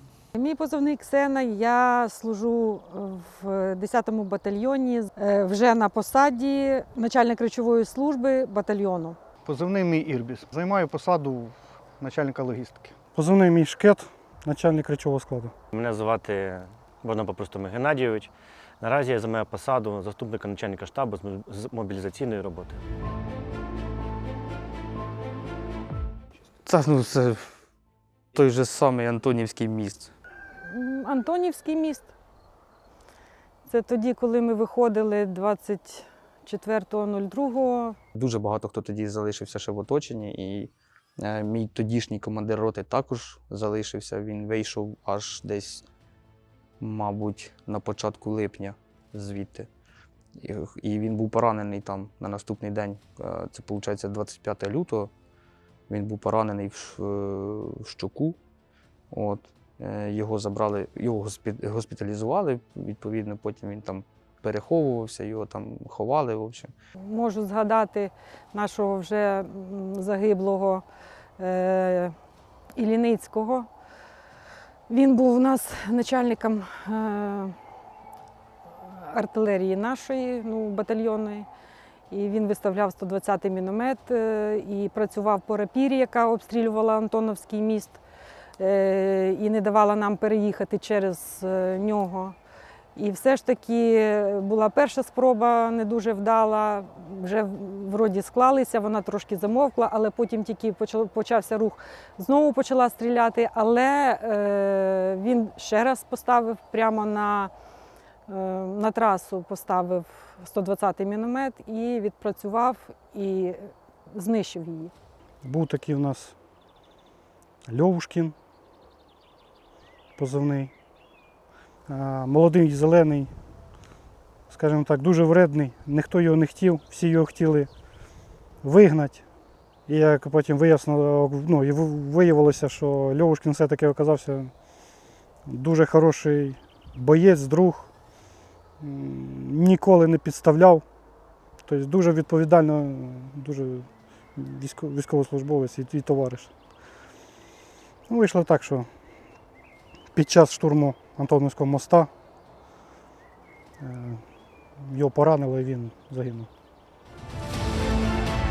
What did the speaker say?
Мій позивний Ксена. Я служу в 10-му батальйоні е, вже на посаді начальник речової служби батальйону. Позивний мій Ірбіс. Займаю посаду начальника логістики. Позивний мій шкет, начальник речового складу. Мене звати можна по-простому Геннадійович. Наразі я займаю посаду заступника начальника штабу з мобілізаційної роботи. Та ну це той же самий Антонівський міст. Антонівський міст. Це тоді, коли ми виходили 24.02. Дуже багато хто тоді залишився ще в оточенні, і е, мій тодішній командир роти також залишився. Він вийшов аж десь, мабуть, на початку липня звідти. І, і він був поранений там на наступний день. Е, Це виходить 25 лютого. Він був поранений в, в щоку. От. Е, Його забрали, його госпіталізували. Відповідно, потім він там переховувався, його там ховали. В общем. Можу згадати нашого вже загиблого е, Іліницького. Він був у нас начальником е, артилерії нашої, ну, батальйонної. І він виставляв 120-й міномет е, і працював по рапірі, яка обстрілювала Антоновський міст, е, і не давала нам переїхати через е, нього. І все ж таки була перша спроба не дуже вдала. Вже вроді склалися, вона трошки замовкла, але потім тільки почався рух, знову почала стріляти. Але е, він ще раз поставив прямо на, е, на трасу, поставив 120-й міномет і відпрацював і знищив її. Був такий у нас Льовушкін, позивний. Молодий, зелений, скажімо так, дуже вредний. Ніхто його не хотів, всі його хотіли вигнати. І як потім вияснило, ну, виявилося, що Льовушкін все-таки оказався дуже хороший боєць, друг, ніколи не підставляв. Тобто дуже відповідально, дуже військовослужбовець і, товариш. Ну, вийшло так, що під час штурму Антоновського моста е, його поранило і він загинув.